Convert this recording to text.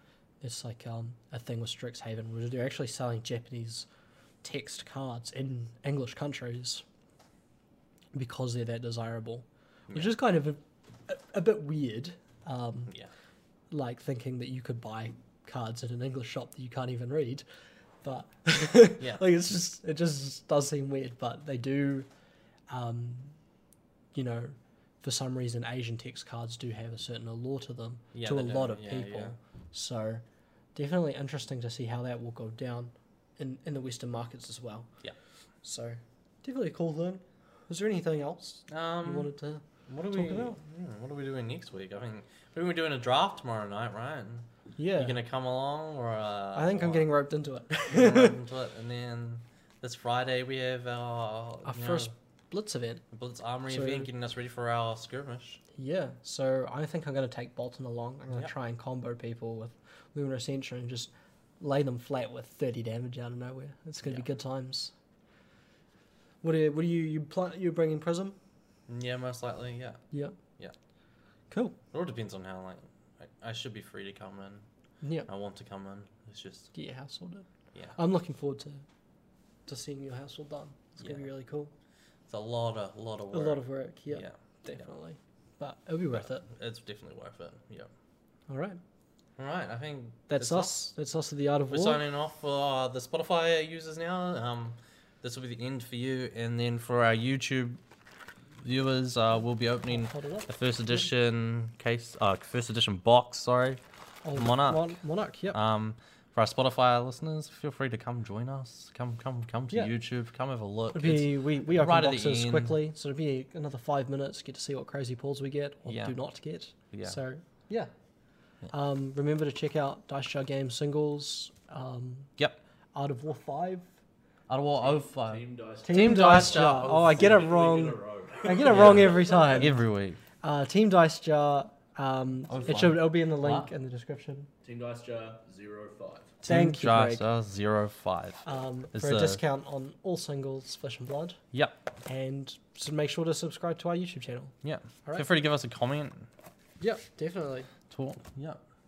It's like um, a thing with Strixhaven where they're actually selling Japanese text cards in English countries because they're that desirable, which Yeah. is kind of a, a, a bit weird. Um, Yeah, like thinking that you could buy cards in an English shop that you can't even read. But Yeah. like it's just it just does seem weird. But they do, um, you know, for some reason Asian text cards do have a certain allure to them Yeah, to a they lot do, of yeah, people. yeah. So definitely interesting to see how that will go down in in the Western markets as well. Yeah. So definitely a cool thing. Was there anything else um, you wanted to? What are talk we? about. yeah, what are we doing next week? I think I think we're doing a draft tomorrow night, right? And Yeah. You gonna come along or? Uh, I think I'm or- getting roped into it. we'll run into it, and then this Friday we have our, Our you know, first Blitz event. Blitz Armory so- event, getting us ready for our skirmish. Yeah. So I think I'm going to take Bolton along. I'm going to Yep. try and combo people with Lunar Ascension and just lay them flat with 30 damage out of nowhere. It's going to Yeah. be good times. What are, what are you you pl- you bringing Prism? Yeah, most likely. Yeah, Yeah. Yeah. Cool. it all depends on how like I, I should be free to come in. Yeah. I want to come in. It's just Get your house all done. yeah, I'm looking forward to to seeing your house all done. It's going to Yeah. be really cool. it's a lot of lot of A work. lot of work. Yeah. Definitely. But it'll be worth it. It's definitely worth it. Yeah. All right. All right, I think That's us. That's us at the Art of We're War. signing off for uh, the Spotify users now. Um, this will be the end for you, and then for our YouTube viewers, uh, we'll be opening Hold it up. the first edition case, uh, first edition box. Sorry. Oh, Monarch. Mon- Monarch, yep. Um, for our Spotify listeners, feel free to come join us. Come, come, come to Yeah. YouTube. Come have a look. It'd It's- be, we, we open right at the boxes end. quickly, so it'd be another five minutes, get to see what crazy pulls we get or Yeah. do not get. yeah. So, yeah. Yeah. Um, remember to check out Dice Jar Game singles, um, Yep. Art of War 5, Ottawa 05. Team Dice. Team, Team Dice Dice Jar. Jar. Oh, I get it Literally in a wrong. row. I get it wrong every time. Every week. Uh, Team Dice Jar. Um, Oh, it fine. should, it'll be in the link Ah. in the description. Team Dice Jar zero five. Thank you, Greg. Drasta 05. Um, It's for a a- discount on all singles, Flesh and Blood. Yep. And so make sure to subscribe to our YouTube channel. Yep. All right. Feel free to give us a comment. Yep, definitely. Talk. Yep.